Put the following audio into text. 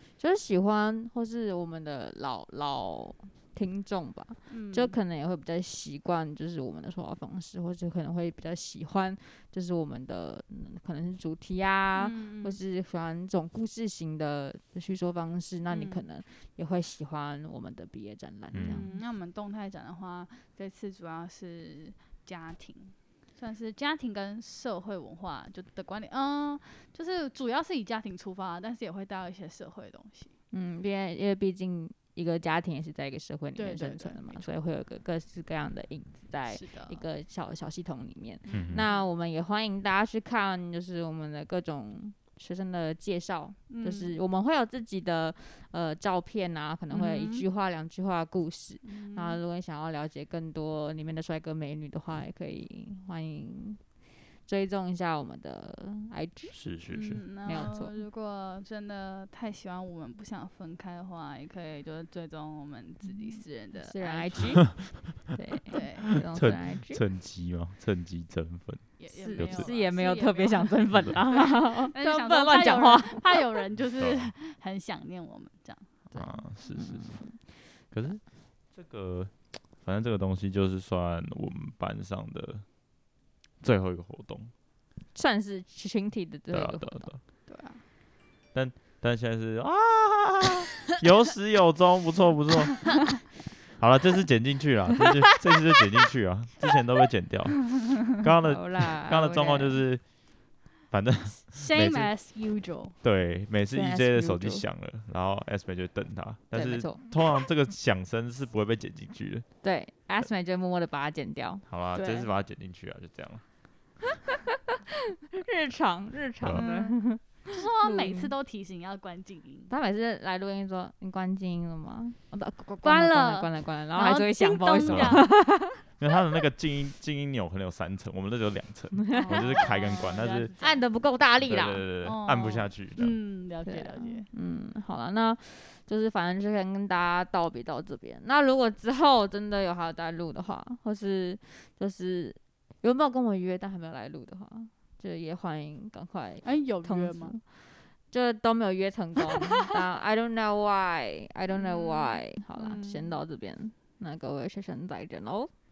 就是喜欢或是我们的老老听众吧，嗯就可能也会比较习惯，就是我们的说话方式，或者可能会比较喜欢，就是我们的、嗯可能是主题啊，嗯或是喜欢这种故事型的叙说方式，那你可嗯能也会喜欢我们的毕业展览这样。嗯，那我们动态展的话，这次主要是家庭，算是家庭跟社会文化就的关联，嗯，就是主要是以家庭出发，但是也会带到一些社会的东西。嗯，因为因为毕竟一个家庭也是在一个社会里对面对生存对的嘛没，所以会有个各式各样的影子在是的，一个小小系统里面。嗯哼那我们也欢迎大家去看，就是我们的各种学生的介绍，就嗯是我们会有自己的呃照片啊，可能会有一嗯哼句话、两句话的故事。嗯那如果你想要了解更多里面的帅哥美女的话，也可以欢迎追踪一下我们的 IG。是是是，嗯，没有然后错如果真的太喜欢我们，不想分开的话，也可以就是追踪我们自己私人的嗯私人 IG，对， 对，追踪私人 IG。趁机嘛，趁机增粉，也也是没有自是啦也没有是特别想增粉 啦，但是就想 不能说乱怕讲有话。人 怕有人就是对 很想念我们这样。对啊，是是是。嗯可是这个，反正这个东西就是算我们班上的最后一个活动， 算是群体的最对后一个啊活对啊动。对啊。对啊，但现在是啊， 有始有终，不错不 错。好了，这次剪进去了，这次这次就剪进去啊，之前都被剪掉。刚刚的好啦， 刚刚的状况就是，反正 same 每 as usual。对每次对 EJ ，as 的手机 usual 响了，然后 S 妹就等他，但对，没是错，通常这个响声是不会被剪进去的。对 a s m a 就默默的把它剪掉。好啦，对这次把它剪进去啊，就这样了。日常日常的， 嗯，就说他录每音次都提醒要关静音，啊他每次来录音说：“你关静音了吗？”我说关关了，了关了，关了，然后还是会响，叮不好意咚思这哦，样因为它的那个静音静音钮可能有三层，我们这只有两层，我就是开跟 关哦但原来是这样按的不够大对力对啦。对对，对按不哦下去。这样嗯，了解对啊了解。嗯，好了，那就是反正就先跟大家道别到这边。那如果之后真的有还有在录的话，或是就是有没有跟我约但还没有来录的话，就也欢迎赶快哎，有通约知吗？。就都没有约成 功但，I don't know why, I don't know 嗯 why、好啦，先嗯到这边，那各位学生再见喽。